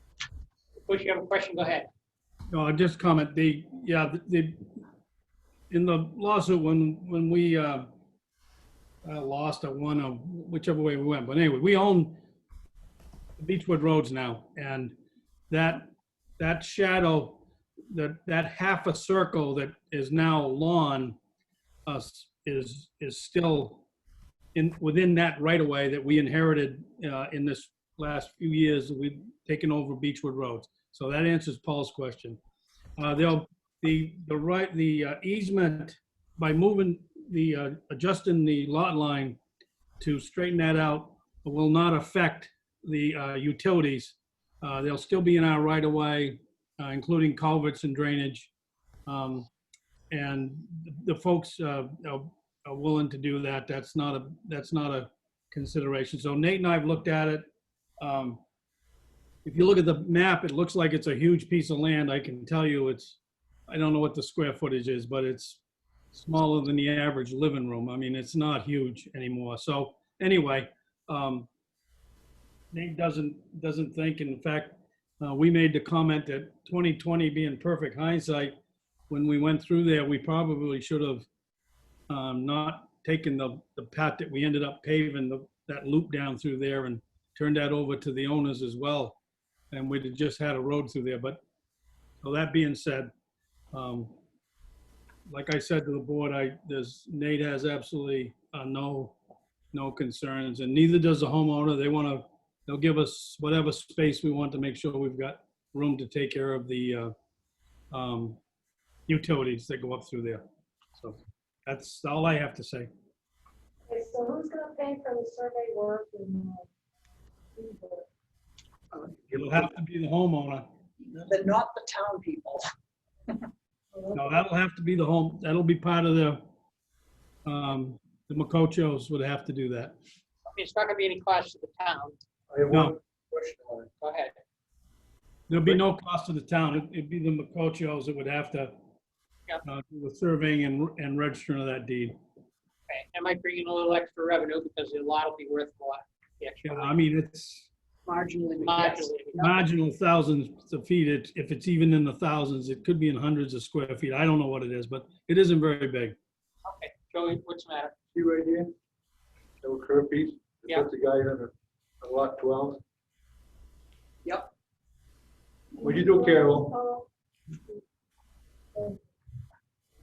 Bush, you have a question? Go ahead. No, I'll Oh, just comment, they, yeah, they, in the lawsuit, when, when we uh, uh, lost or won, or whichever way we went, but anyway, we own Beechwood Roads now, and that, that shadow, that, that half a circle that is now lawn us is, is still in, within that right-of-way that we inherited uh, in this last few years, we've taken over Beechwood Roads. So that answers Paul's question. Uh, They'll, the, the right, the uh, easement, by moving the, uh, adjusting the lot line to straighten that out, will not affect the uh, utilities. Uh, They'll still be in our right of way, uh, including culverts and drainage. Um, And the folks uh, are are willing to do that. That's not a, that's not a consideration. So Nate and I have looked at it. Um, if you look at the map, it looks like it's a huge piece of land. I can tell you it's, I don't know what the square footage is, but it's smaller than the average living room. I mean, it's not huge anymore. So anyway, um, Nate doesn't, doesn't think, in fact, uh, we made the comment that 2020 being perfect hindsight, when we went through there, we probably should have um, not taken the, the path that we ended up paving, the- that loop down through there and turned that over to the owners as well and we'd have just had a road through there, but, so that being said, um, like I said to the board, I, there's, Nate has absolutely, uh, no, no concerns, and neither does the homeowner, they wanna, they'll give us whatever space we want to make sure we've got room to take care of the, uh, um, utilities that go up through there, so, that's all I have to say. Okay, so who's gonna pay for the survey work and? uh, who's the- It'll have to be the homeowner, They're not the town people. no, that'll have to be the home, that'll be part of the, um, the Macochos would have to do that. It's not gonna be any cost to the town. I have No. one question on it. Go ahead. There'll be no cost to the town. It- It'd be the Macochos that would have to Yeah. uh, do the surveying and, and registering of that deed. Okay, That might bring in a little extra revenue because the lot will be worth a lot. The You extra know, I mean, it's Marginally, but yes. Modulated. marginal thousands of feet. It- If it's even in the thousands, it could be in hundreds of square feet. I don't know what it is, but it isn't very big. Okay, Joey, what's the matter? See right here? Little curve piece. It Yeah. puts the guy on a, a lot twelve. Yep. What'd you do, Carol? Oh. Oh.